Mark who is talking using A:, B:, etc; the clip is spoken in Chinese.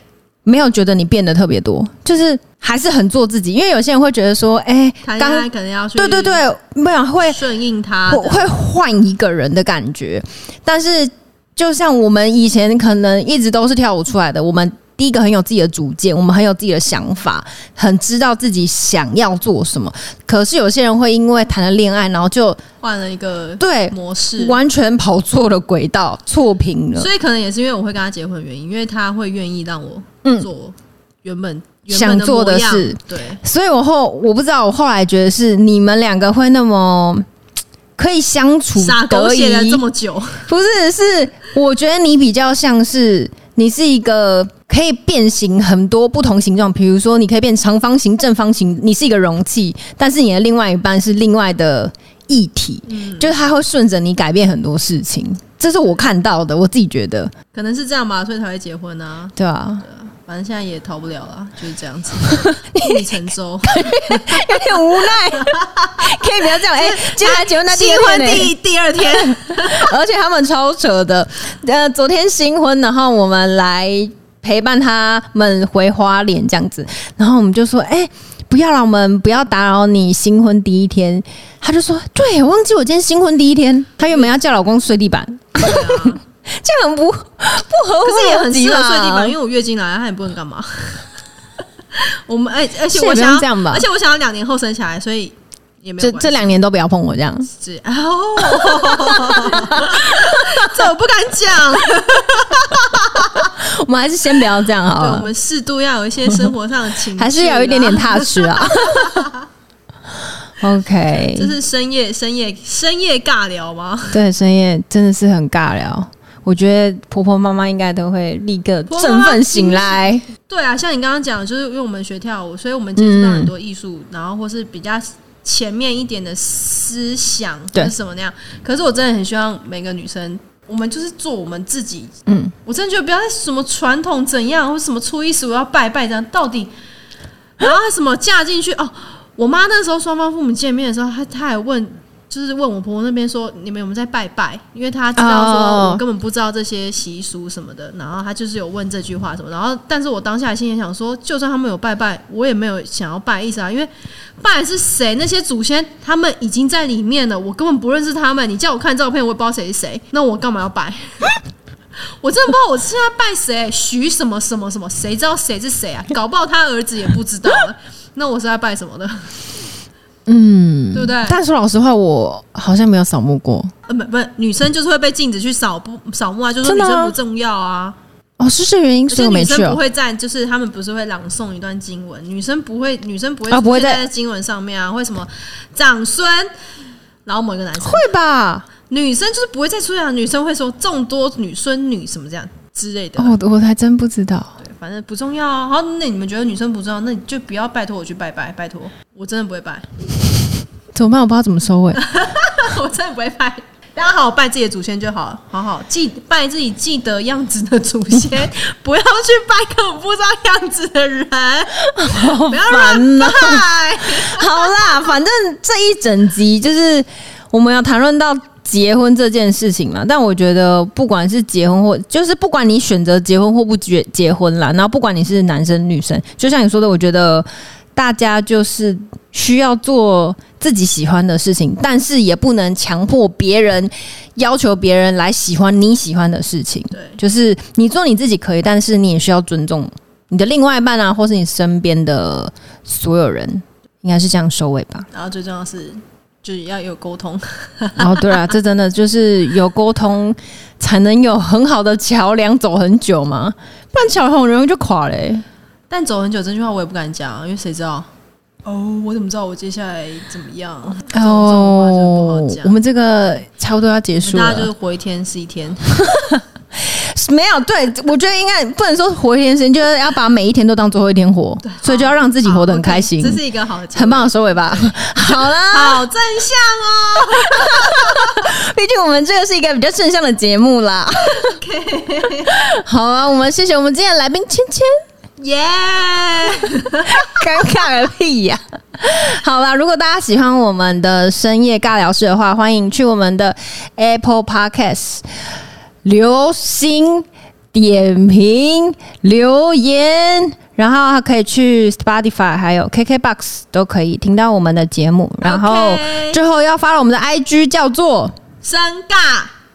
A: 没有觉得你变得特别多，就是还是很做自己。因为有些人会觉得说，哎、
B: 谈恋爱
A: 刚
B: 可能要去
A: 对对对，没有会
B: 顺应他
A: 会
B: 的，
A: 会换一个人的感觉。但是就像我们以前可能一直都是跳舞出来的，我们第一个很有自己的主见，我们很有自己的想法，很知道自己想要做什么。可是有些人会因为谈了恋爱，然后就
B: 换了一个
A: 对
B: 模式。
A: 完全跑错了轨道，错频了。
B: 所以可能也是因为我会跟他结婚的原因，因为他会愿意让我
A: 嗯
B: 做原本、原
A: 想
B: 本
A: 做的
B: 模样
A: 事，
B: 对，
A: 所以我后我不知道，我后来觉得是你们两个会那么。可以相处
B: 傻狗
A: 得
B: 写了
A: 宜
B: 这么久，
A: 不是，是我觉得你比较像是你是一个可以变形很多不同形状，比如说你可以变长方形、正方形，你是一个容器，但是你的另外一半是另外的液体，
B: 嗯
A: 就是它会顺着你改变很多事情。这是我看到的，我自己觉得，
B: 可能是这样吧，所以才会结婚啊。
A: 对啊，
B: 反正现在也逃不了了，就是这 样子，木已成舟。
A: 有点无 奈，可以不要这样。哎、今天还结婚那第
B: 结
A: 一
B: 婚
A: 天呢
B: 第第二天，
A: 而且他们超扯的。呃，昨天新婚，然后我们来陪伴他们回花莲这样子，然后我们就说，哎、不要了，我们不要打扰你新婚第一天。他就说，对，我忘记我今天新婚第一天，他原本要叫老公睡地板，
B: 啊
A: 这样很不不合乎
B: 可是也
A: 逻
B: 很
A: 辑
B: 适合
A: 嘛
B: 睡地板，因为我月经来，他也不能干嘛。 我们哎而而且
A: 是也
B: 我
A: 不
B: 想
A: 用
B: 要
A: 这样吧
B: 而且我想要两年后生小孩，所以也没有
A: 这
B: 关系
A: 这两年都不要碰我这样，
B: 这哦， 这我不敢
A: 哦
B: 讲。
A: 我们还是先不要这样好
B: 对，我
A: 了，
B: 们适度要有一些生活上的情绪啦，
A: 还是要有一点点踏实啊。OK，
B: 这是深夜深夜深夜尬聊吗？
A: 对，深夜真的是很尬聊。我觉得婆婆妈妈应该都会立刻
B: 婆婆
A: 振
B: 妈妈
A: 奋醒来，
B: 对啊，像你刚刚讲，就是因为我们学跳舞，所以我们接触到很多艺术，然后或是比较前面一点的思想，
A: 对
B: 或是什么那样。可是我真的很希望每个女生，我们就是做我们自己。
A: 嗯，
B: 我真的觉得不要再什么传统怎样，或什么初一十五要拜拜这样，到底，然后她什么嫁进去哦。我妈那时候双方父母见面的时候，她她还问，就是问我婆婆那边说你们有没有在拜拜，因为她知道
A: 哦
B: 说我根本不知道这些习俗什么的，然后她就是有问这句话什么，然后但是我当下心里想说，就算他们有拜拜，我也没有想要拜意思啊，因为拜是谁，那些祖先他们已经在里面了，我根本不认识他们，你叫我看照片，我也不知道谁是谁，那我干嘛要拜？我真的不知道我现在拜谁，许什么什么什么，谁知道谁是谁 啊？搞不好他儿子也不知道了，那我是在拜什么的？
A: 嗯，
B: 对不对？
A: 但说老实话，我好像没有扫墓过。
B: 呃，不不，女生就是会被禁止去扫不扫墓啊，就说
A: 真
B: 女
A: 的啊
B: 生不重要啊，
A: 哦，是这原因，
B: 而
A: 所以
B: 且
A: 我没
B: 女
A: 去
B: 生不
A: 哦。
B: 会在，就是他们不是会朗诵一段经文，女生不会，女生不会
A: 啊不会
B: 出现
A: 在
B: 在经文上面啊，会什么长孙，然后某一个男生，
A: 会吧？
B: 女生就是不会再出现啊，女生会说众多女孙女什么这样之类的啊，
A: 哦，我我还真不知道。
B: 对反正不重要啊。好，那你们觉得女生不重要，那你就不要拜托我去拜拜，拜托，我真的不会拜，
A: 怎么办？我不知道怎么收尾。
B: 我真的不会拜。大家好好拜自己的祖先就好了，好好记拜自己记得样子的祖先， 不要去拜根本不知道样子的人，不要乱拜。
A: 好啦，反正这一整集就是我们要谈论到结婚这件事情嘛。但我觉得，不管是结婚或就是不管你选择结婚或不结结婚啦，然后不管你是男生女生，就像你说的，我觉得大家就是需要做自己喜欢的事情，但是也不能强迫别人、要求别人来喜欢你喜欢的事情。
B: 对
A: 就是你做你自己可以，但是你也需要尊重你的另外一半啊，或是你身边的所有人，应该是这样收尾吧。
B: 然后最重要是，就是要有沟通。
A: 哦，对啊，这真的就是有沟通，才能有很好的桥梁走很久嘛，不然桥梁很容易就垮嘞、
B: 但走很久这句话我也不敢讲，因为谁知道？哦，我怎么知道我接下来怎么样？
A: 哦
B: 这种话真的不好，讲
A: 我们这个差不多要结束
B: 大家就是
A: 了，
B: 活一天是一天，
A: 没有对，我觉得应该不能说活一天时间，就是要把每一天都当最后一天活，所以就要让自己活得很开心
B: 好，，OK，这是一个好的结尾
A: 很棒，的收尾吧。 好啦，
B: 好正向哦。
A: 毕竟我们这个是一个比较正向的节目啦。 好啊，我们谢谢我们今天的来宾芊芊，
B: 耶、
A: 尴尬个屁呀、好啦，如果大家喜欢我们的深夜尬聊室的话，欢迎去我们的 Apple Podcast 流星点评留言。然后可以去 Spotify 还有 KKBox 都可以听到我们的节目，然后
B: OK
A: 之后要发了我们的 IG 叫做
B: 生尬，